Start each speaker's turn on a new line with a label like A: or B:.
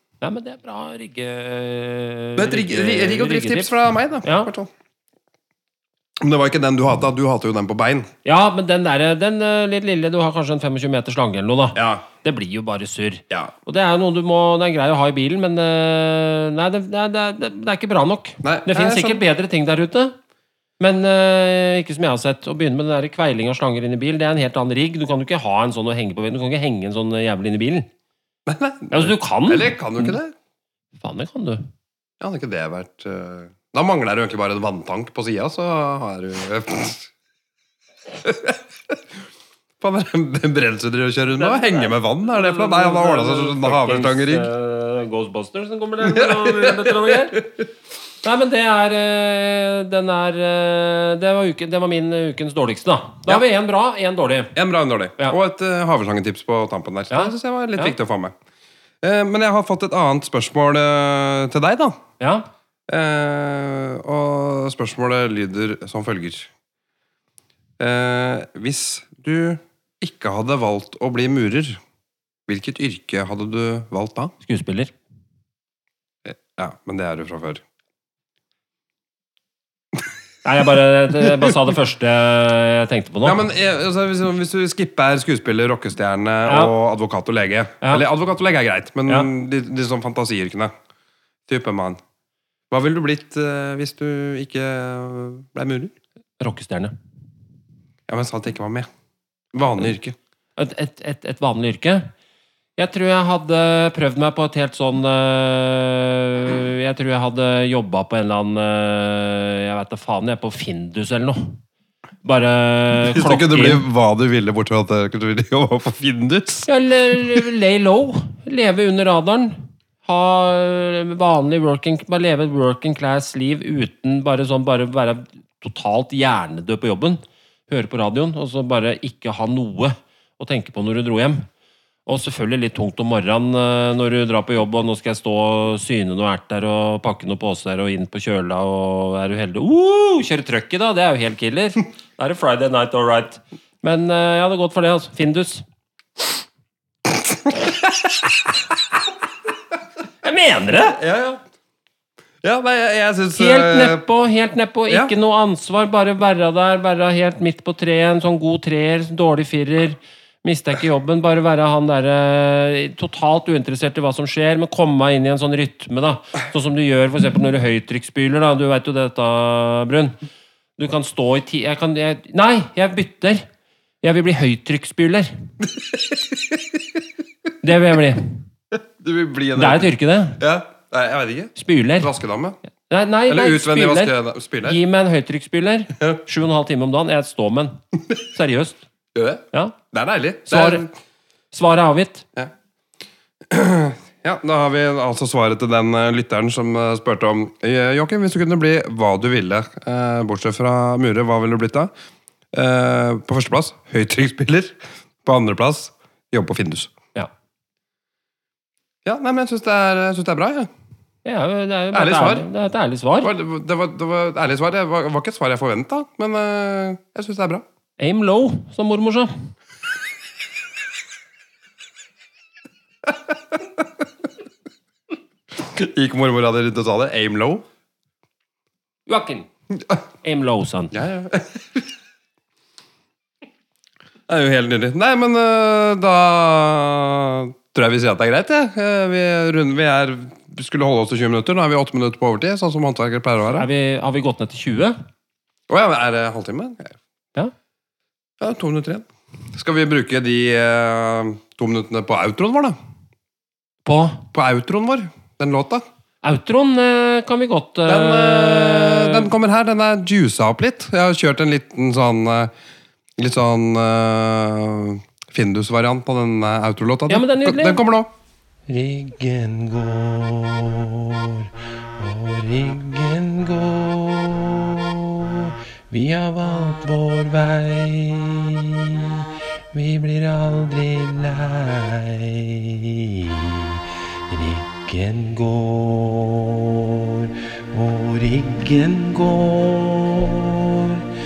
A: Nei, men det er bra eh, rigge...
B: Det er et rigg rigg- rigg- og drifttips
A: riggetips.
B: fra meg, da.
A: Ja.
B: i hvert fall. Men det var ikke den du hata. Du hater jo den på bein.
A: Ja, men den der, den eh, litt lille, du har kanskje en 25 meter slange eller noe, da.
B: Ja.
A: Det blir jo bare surr.
B: ja.
A: Og det er jo noe du må, det er grei å ha i bilen, men eh, nei, det, det, er- det, er- det er ikke bra nok.
B: Nei,
A: det
B: nei, sånn.
A: finnes
B: jeg
A: sikkert bedre ting der ute, Men eh, ikke som jeg har sett. Å begynne med det der kveiling av slanger inn i bil, det er en helt annen rigg. Du kan jo ikke ha en sånn å henge på veggen. Du kan ikke henge en sånn jævel inn i bilen. Ja, altså, du kan!
B: Eller kan du ikke det?
A: Faen, det kan du.
B: Ja, hadde ikke det vært eh, Da mangler du egentlig bare en vanntank på sida, så har du Faen, er det en bremsedyr å kjøre unna? Henge med vann, er det for noe? Nei, han har ordna seg sånn havrestangering.
A: Fuckings, eh, Ghostbusters som kommer der. og vet dere hva det er? Nei, men det er eh, Den er eh, Det var, uke, det var min eh, ukens dårligste, da. Da
B: Ja.
A: har vi én bra, én dårlig.
B: En bra, en dårlig.
A: Ja.
B: Og et uh, havreslangen-tips på tampen der.
A: Ja.
B: Det synes jeg var
A: Ja.
B: litt viktig å få med. Eh, men jeg har fått et annet spørsmål eh, til deg, da.
A: Ja.
B: Eh, og spørsmålet lyder som følger. Eh, hvis du ikke hadde valgt å bli murer, hvilket yrke hadde du valgt da?
A: Skuespiller.
B: Ja, men det er du fra før.
A: Nei, jeg bare, jeg bare sa det første jeg tenkte på nå.
B: Ja, men eh, altså, hvis, hvis du skipper skuespiller, rockestjerne
A: Ja.
B: og advokat og lege
A: Ja.
B: Eller advokat og lege er greit, men
A: Ja.
B: de, de sånn fantasiyrkene. Type mann. Hva ville du blitt eh, hvis du ikke ble murer?
A: Rockestjerne.
B: Ja, men sa at jeg ikke var med. Vanlig yrke.
A: Et, et, et, et vanlig yrke. Jeg tror jeg hadde prøvd meg på et helt sånn øh, Jeg tror jeg hadde jobba på en eller annen øh, Jeg vet da faen, jeg, på Findus eller noe. Bare
B: Hvis det
A: klokke
B: kunne bli
A: inn.
B: hva du ville, bortsett fra at det kunne bli å få Findus.
A: Ja, Eller lay low. Leve under radaren. Ha øh, vanlig working Bare leve et working class-liv uten bare sånn Bare være totalt hjernedød på jobben. Høre på radioen, og så bare ikke ha noe å tenke på når du dro hjem. Og selvfølgelig litt tungt om morgenen øh, når du drar på jobb, og nå skal jeg stå og syne noe erter og pakke noen poser og inn på kjøla, og er du heldig uh, Kjøre trøkket, da! Det er jo helt killer. Da er det Friday night, all right. Men øh, jeg hadde gått for det, altså. Findus. Jeg mener det!
B: Ja, ja. Ja, nei, jeg, jeg syns
A: Helt nedpå, helt nedpå.
B: Eh, ja.
A: Ikke noe ansvar. Bare være der, være helt midt på treet. En sånn god treer, dårlig firer. Mista ikke jobben. Bare være han derre totalt uinteressert i hva som skjer, men komme meg inn i en sånn rytme, da. Sånn som du gjør for eksempel når du høytrykksspyler, da. Du veit jo dette, Brun. Du kan stå i ti... Jeg kan jeg, Nei, jeg bytter! Jeg vil bli høytrykksspyler. Det vil jeg bli.
B: Du vil bli en
A: Det er et yrke, det.
B: Ja, nei, jeg vet ikke.
A: Spyler.
B: Vaskedame?
A: Nei, nei,
B: Eller
A: nei
B: utvendig
A: spyler.
B: vaskedame? Spyler?
A: Gi meg en høytrykksspyler. Sju og en halv time om dagen. Jeg står med den. Seriøst.
B: Gjør det?
A: Ja.
B: Det er deilig. Det
A: Svar,
B: er,
A: svaret er avgitt.
B: Ja, Da har vi altså svaret til den eh, lytteren som eh, spurte om eh, Joakim, hvis du kunne bli hva du ville, eh, bortsett fra murer, hva ville du blitt da? Eh, På førsteplass høytrykksspiller. På andreplass jobbe på Findus.
A: Ja.
B: Ja, nei, men jeg syns det, er- jeg synes det er bra. Ja.
A: Det er jo, det er jo bare
B: Ærlig
A: et
B: svar.
A: ærlig- Det er et ærlig svar.
B: Det, var, det, var, det var et ærlig svar. Det var, var ikke et svar jeg forventa, men eh, jeg syns det er bra.
A: Aim low, som mormor sa.
B: Gikk mormora di rundt og sa det? Aim low?
A: Joakim. Aim low, sa han.
B: Ja, ja. det er jo helt nydelig. Nei, men øh, da tror jeg vi sier at det er greit, jeg. Eh, Vi, runder, vi er, skulle holde oss til 20 minutter. Nå er vi 8 minutter på overtid, sånn som håndverkere pleier å være.
A: Er vi, har vi gått ned til 20?
B: Å ja, er det halvtime?
A: Ja.
B: Ja, to minutter igjen. Skal vi bruke de eh, to minuttene på outroen vår, da?
A: På
B: På outroen vår, den låta.
A: outroen eh, kan vi godt eh,
B: Den, eh, den kommer her. Den er juica opp litt. Jeg har kjørt en liten sånn eh, Litt sånn eh, Findus-variant på den eh, autolåta.
A: Ja, men den er nydelig.
B: den kommer nå.
C: Riggen går, og riggen går. Vi har valgt vår vei, vi blir aldri lei. Riggen går, og riggen går.